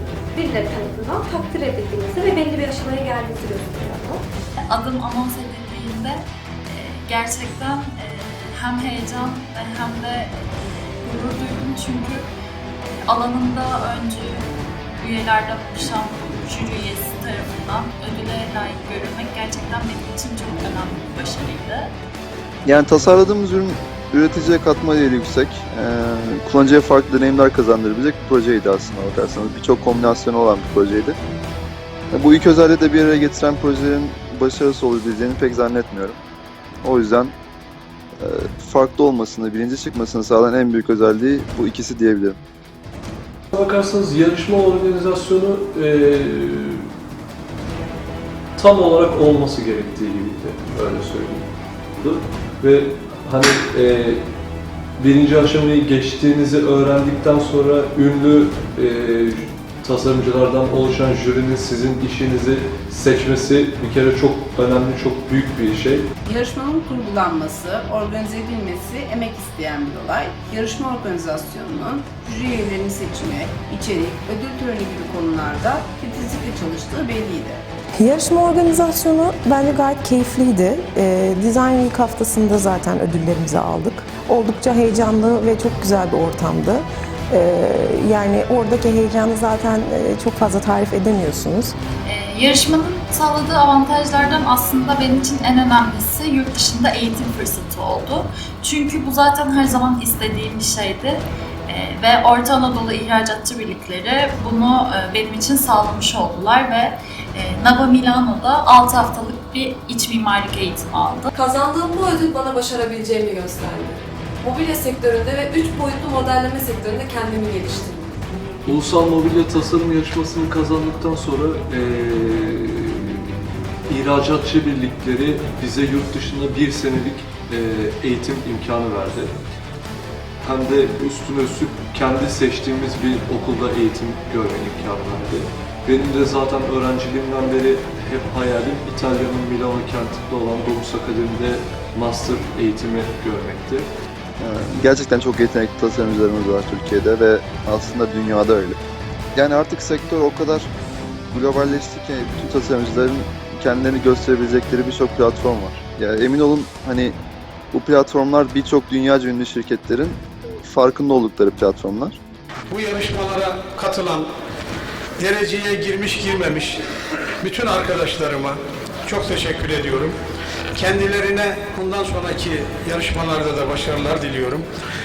birileri tarafından takdir edildiğinizi ve belli bir aşamaya geldiğinizi gösteriyor. Adım anons edildiğinde e, gerçekten e, hem heyecan ve hem de e, gurur duydum çünkü alanında öncü üyelerden oluşan jüri üyesi tarafından ödüle layık görülmek gerçekten benim için çok önemli bir başarıydı. Yani tasarladığımız ürün üreticiye katma değeri yüksek. Ee, kullanıcıya farklı deneyimler kazandırabilecek bir projeydi aslında bakarsanız. Birçok kombinasyonu olan bir projeydi. Ee, Bu ilk özelliği de bir araya getiren projelerin başarısı olabileceğini pek zannetmiyorum. O yüzden e, farklı olmasını, birinci çıkmasını sağlayan en büyük özelliği bu ikisi diyebilirim. Bakarsanız yarışma organizasyonu e, tam olarak olması gerektiği gibiydi, öyle söyleyeyim. Ve hani e, birinci aşamayı geçtiğinizi öğrendikten sonra ünlü e, tasarımcılardan oluşan jürinin sizin işinizi seçmesi bir kere çok önemli, çok büyük bir şey. Yarışmanın kurgulanması, organize edilmesi emek isteyen bir olay. Yarışma organizasyonunun jüri üyelerini seçme, içerik, ödül töreni gibi konularda titizlikle çalıştığı belliydi. Yarışma organizasyonu bence gayet keyifliydi. E, Design Week haftasında zaten ödüllerimizi aldık. Oldukça heyecanlı ve çok güzel bir ortamdı. E, yani oradaki heyecanı zaten e, çok fazla tarif edemiyorsunuz. Ee, yarışmanın sağladığı avantajlardan aslında benim için en önemlisi yurt dışında eğitim fırsatı oldu. Çünkü bu zaten her zaman istediğim bir şeydi. Ee, ve Orta Anadolu İhracatçı Birlikleri bunu e, benim için sağlamış oldular ve e, Nava Milano'da 6 haftalık bir iç mimarlık eğitimi aldım. Kazandığım bu ödül bana başarabileceğimi gösterdi. Mobilya sektöründe ve 3 boyutlu modelleme sektöründe kendimi geliştirdim. Ulusal Mobilya Tasarım Yarışması'nı kazandıktan sonra eee ihracatçı birlikleri bize yurt dışında bir senelik eee, eğitim imkanı verdi. Hem de üstüne üstlük kendi seçtiğimiz bir okulda eğitim görme imkanı. Benim de zaten öğrenciliğimden beri hep hayalim İtalya'nın Milano kentinde olan Domus Akademi'de master eğitimi görmekti. Ee, Gerçekten çok yetenekli tasarımcılarımız var Türkiye'de ve aslında dünyada öyle. Yani artık sektör o kadar globalleşti ki bütün tasarımcıların kendilerini gösterebilecekleri birçok platform var. Yani emin olun hani bu platformlar birçok dünyaca ünlü şirketlerin farkında oldukları platformlar. Bu yarışmalara katılan, dereceye girmiş girmemiş bütün arkadaşlarıma çok teşekkür ediyorum. Kendilerine bundan sonraki yarışmalarda da başarılar diliyorum.